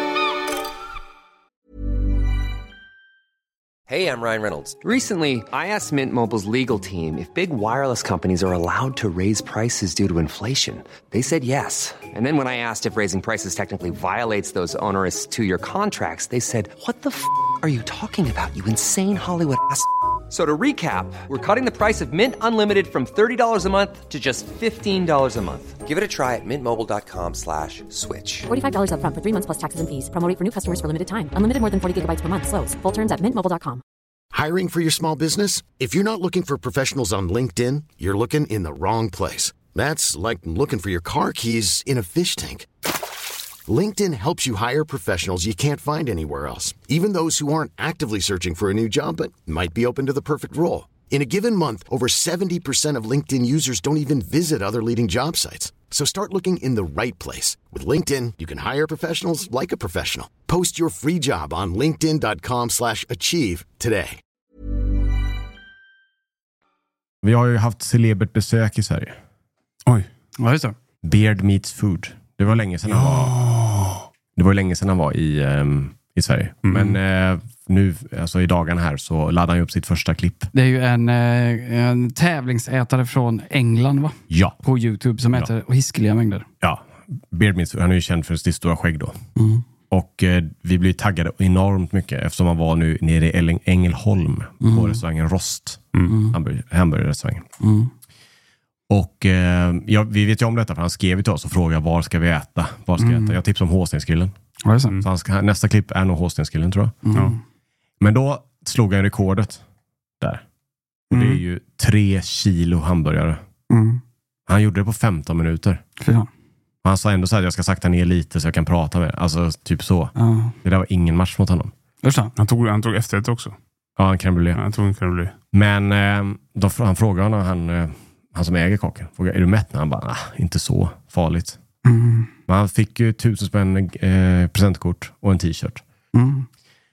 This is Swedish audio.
Hey, I'm Ryan Reynolds. Recently, I asked Mint Mobile's legal team if big wireless companies are allowed to raise prices due to inflation. They said yes. And then when I asked if raising prices technically violates those onerous two year contracts, they said, What the f are you talking about, you insane Hollywood ass? f- So to recap, we're cutting the price of Mint Unlimited from $30 a month to just $15 a month. Give it a try at mintmobile.com slash switch. $45 up front for three months plus taxes and fees. Promo rate for new customers for limited time. Unlimited more than 40 gigabytes per month. Slows. Full terms at mintmobile.com. Hiring for your small business? If you're not looking for professionals on LinkedIn, you're looking in the wrong place. That's like looking for your car keys in a fish tank. LinkedIn helps you hire professionals you can't find anywhere else, even those who aren't actively searching for a new job but might be open to the perfect role. In a given month, over 70% of LinkedIn users don't even visit other leading job sites. So start looking in the right place. With LinkedIn, you can hire professionals like a professional. Post your free job on linkedin.com/achieve slash achieve today. Vi har ju haft celebert besök i Sverige. Oj. Ja, just det. Beard meets food. Det var länge sedan han var, det var ju länge sedan han var i, ehm, i Sverige. Men eh, nu, alltså i dagarna här, så laddade han ju upp sitt första klipp. Det är ju en, eh, en tävlingsätare från England va? Ja. på Youtube som äter hiskeliga mängder. ja. Beard meets food. Han är ju känd för sitt stora skägg då. Och eh, vi blev ju taggade enormt mycket eftersom han var nu nere i Elling- Ängelholm på restaurangen Rost. Hamburg- Hamburgerrestaurangen. Mm. Och eh, ja, vi vet ju om detta för han skrev ju till oss och frågade var ska vi äta? Var ska vi äta? Jag tipsade om Håstensgrillen. Ja, just det. Så han ska, nästa klipp är nog Håstensgrillen tror jag. Men då slog han rekordet där. Och det är ju tre kilo hamburgare. Mm. Han gjorde det på 15 minuter. Fy fan. Och Han sa ändå så här, jag ska sakta ner lite så jag kan prata med dig. Alltså typ så. Ja. Det där var ingen match mot honom. Just det. Han tog, han tog efterrätt också. Ja, han kan bli Ja, Han tog en crème brûlée. Men eh, då, fr- han frågade honom, han, eh, han som äger kocken, frågade, är du mätt? Han bara, nah, inte så farligt. Mm. Men han fick ju tusen spänn eh, presentkort och en t-shirt. Mm.